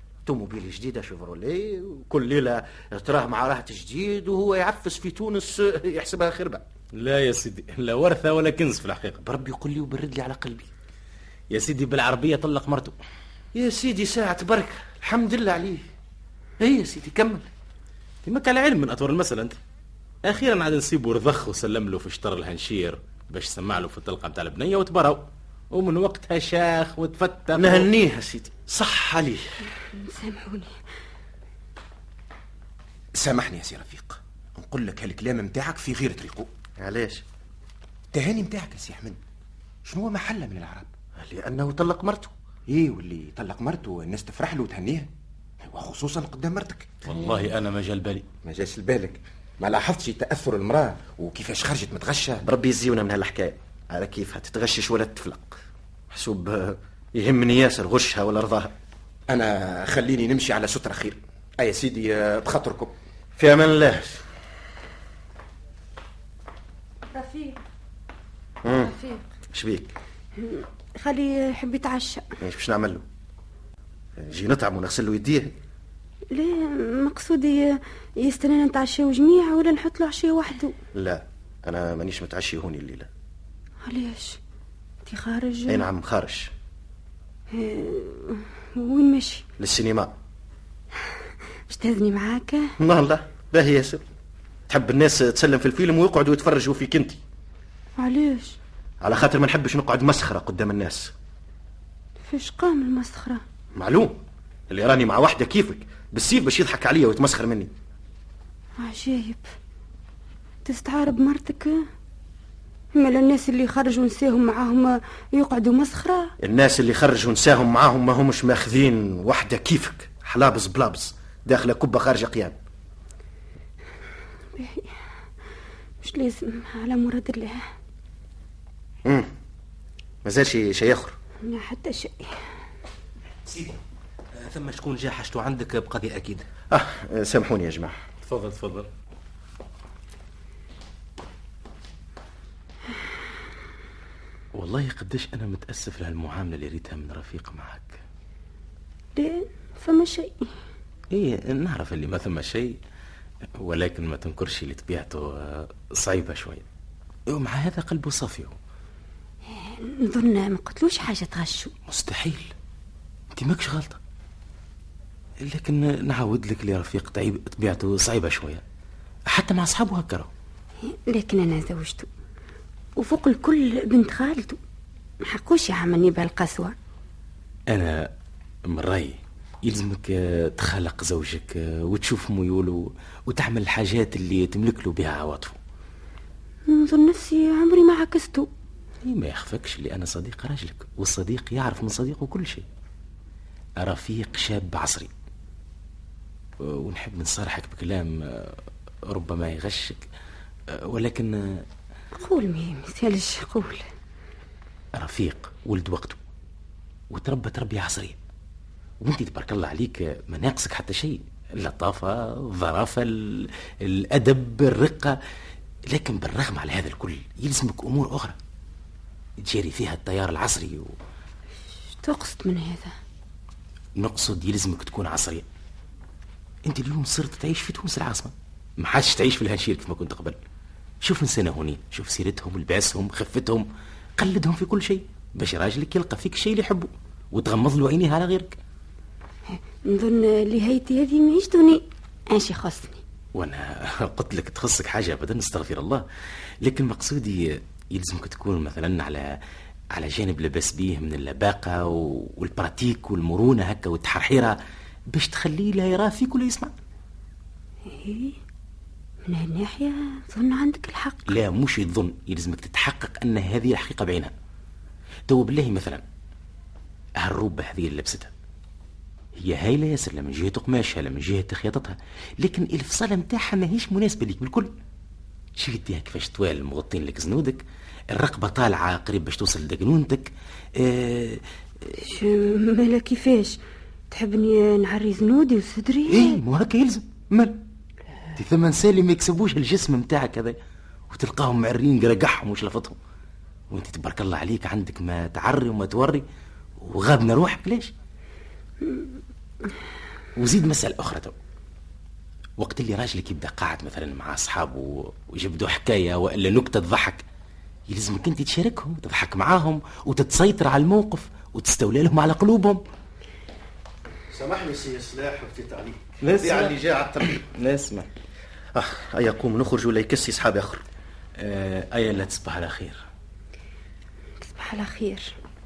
توموبيل جديدة شيفروليه وكل ليلة تراه مع راحة جديد وهو يعفس في تونس يحسبها خربة. لا يا سيدي لا ورثة ولا كنز في الحقيقة. بربي قل لي وبرد لي على قلبي. يا سيدي بالعربية طلق مرته. يا سيدي ساعة بركة. الحمد لله عليه اي يا سيدي كمل. يمك على علم من اطور المسألة أنت. أخيرا عاد نسيبه رضخ وسلم له في شطر الهنشير باش سمع له في الطلقة نتاع البنية وتبروا ومن وقتها شاخ وتفتح نهنيه يا سيدي. صح عليه سامحوني. سامحني يا سي رفيق. نقول لك هالكلام متاعك في غير طريقه علاش؟ التهاني متاعك يا سي أحمد. شنو هو محله من العرب؟ لأنه طلق مرته. إيه واللي طلق مرته الناس تفرح له وتهنيها. وخصوصا قدام مرتك. والله أنا ما جا بالي. ما جاش لبالك. ما لاحظتش تأثر المرأة وكيفاش خرجت متغشه بربي يزيونا من هالحكاية. على كيفها تتغشش ولا تفلق. حسوب آه، يهمني ياسر غشها ولا رضاها. أنا خليني نمشي على ستر خير أي يا سيدي آه، بخاطركم. في أمان الله. رفيق. رفيق. شبيك خلي يحب يتعشى. إيش باش نعمل له؟ نجي نطعم ونغسل له يديه. ليه مقصودي يستنى نتعشاو جميع ولا نحط له عشاء وحده؟ لا أنا مانيش متعشي هوني الليلة. علاش؟ انت خارج؟ أي نعم خارج. وين ماشي؟ للسينما. باش تهزني معاك؟ لا لا باهي ياسر تحب الناس تسلم في الفيلم ويقعدوا يتفرجوا فيك انت. علاش؟ على خاطر ما نحبش نقعد مسخرة قدام الناس. فاش قام المسخرة؟ معلوم. اللي راني مع واحدة كيفك بالسيف باش يضحك عليا ويتمسخر مني. عجايب تستعارب مرتك؟ مالا الناس اللي خرجوا نساهم معاهم يقعدوا مسخرة؟ الناس اللي خرجوا نساهم معاهم ما همش ماخذين واحدة كيفك. حلابس بلابس داخلة كبه خارجة قيام. مش لازم على مراد الله. امم مازال شي شي آخر. لا حتى شيء. سيدي آه، ثم شكون جا حاجته عندك بقضية أكيد؟ آه سامحوني يا جماعة. تفضل تفضل. والله قديش أنا متأسف لهالمعاملة اللي ريتها من رفيق معك. لا فما شيء. إيه نعرف اللي ما ثم شيء ولكن ما تنكرش اللي طبيعته آه، صعيبة شوية ومع هذا قلبه صافي. هو. نظن ما قلتلوش حاجة تغشو. مستحيل. أنت ماكش غلطة. لكن نعاود لك اللي رفيق طيب طبيعته صعيبة شوية. حتى مع أصحابه هكا. لكن أنا زوجته. وفوق الكل بنت خالته. ما حقوش يعملني بهالقسوة أنا من رأيي يلزمك تخلق زوجك وتشوف ميوله وتعمل الحاجات اللي تملك له بها عواطفه. نظن نفسي عمري ما عكسته ما يخفكش اللي أنا صديق راجلك والصديق يعرف من صديقه كل شيء. رفيق شاب عصري. ونحب نصارحك بكلام ربما يغشك ولكن قول ما مثالش قول. رفيق ولد وقته. وتربى تربية عصرية. وانت تبارك الله عليك ما ناقصك حتى شيء. اللطافة الظرافة ال- الأدب الرقة. لكن بالرغم على هذا الكل يلزمك أمور أخرى. تجاري فيها التيار العصري و... تقصد من هذا؟ نقصد يلزمك تكون عصرية أنت اليوم صرت تعيش في تونس العاصمة. ما عادش تعيش في الهنشير كما كنت قبل. شوف نسانا هوني شوف سيرتهم لباسهم خفتهم قلدهم في كل شيء. باش راجلك يلقى فيك الشيء اللي يحبه وتغمض له عينيه على غيرك. نظن اللي هيتي هذه ما يشتوني إيش يخصني وأنا قلت لك تخصك حاجة ابدا استغفر الله. لكن مقصودي يلزمك تكون مثلا على على جانب لباس بيه من اللباقة و- والبراتيك والمرونة هكا والتحرحيرة باش تخليه لا يراه فيك ولا يسمع. إيه من هالناحية ظن عندك الحق. لا مش يظن يلزمك تتحقق أن هذه الحقيقة بعينها. تو بالله مثلا هالروبه هذه اللي لبستها هي هايلة ياسر لا من جهة قماشها لا من جهة خياطتها لكن الفصالة نتاعها ماهيش مناسبة ليك بالكل. شفت بها كيفاش طوال مغطين لك زنودك؟ الرقبة طالعة قريب باش توصل لدقنونتك. آه مالا كيفاش؟ تحبني نعري زنودي وصدري؟ إيه مو هكا يلزم. مال؟ دي ثمان سالي ما يكسبوش الجسم متاعك هذا. وتلقاهم معرين قرقحهم وش لفتهم وانت تبارك الله عليك عندك ما تعري وما توري. وغابنا روحك ليش؟ وزيد مسألة أخرى تو. وقت اللي راجلك يبدأ قاعد مثلا مع أصحابه ويجبدوا حكاية وإلا نكتة تضحك يلزمك أنت تشاركهم وتضحك معاهم وتتسيطر على الموقف وتستولي لهم على قلوبهم. سامحني سي سلاح عليك لا بيع اسمع. اللي جاء على الطريق. لا اسمع آه هيا قوم نخرج ولا يكسي أصحابي آخر؟ آه أيا لا تصبح على خير. تصبح على خير.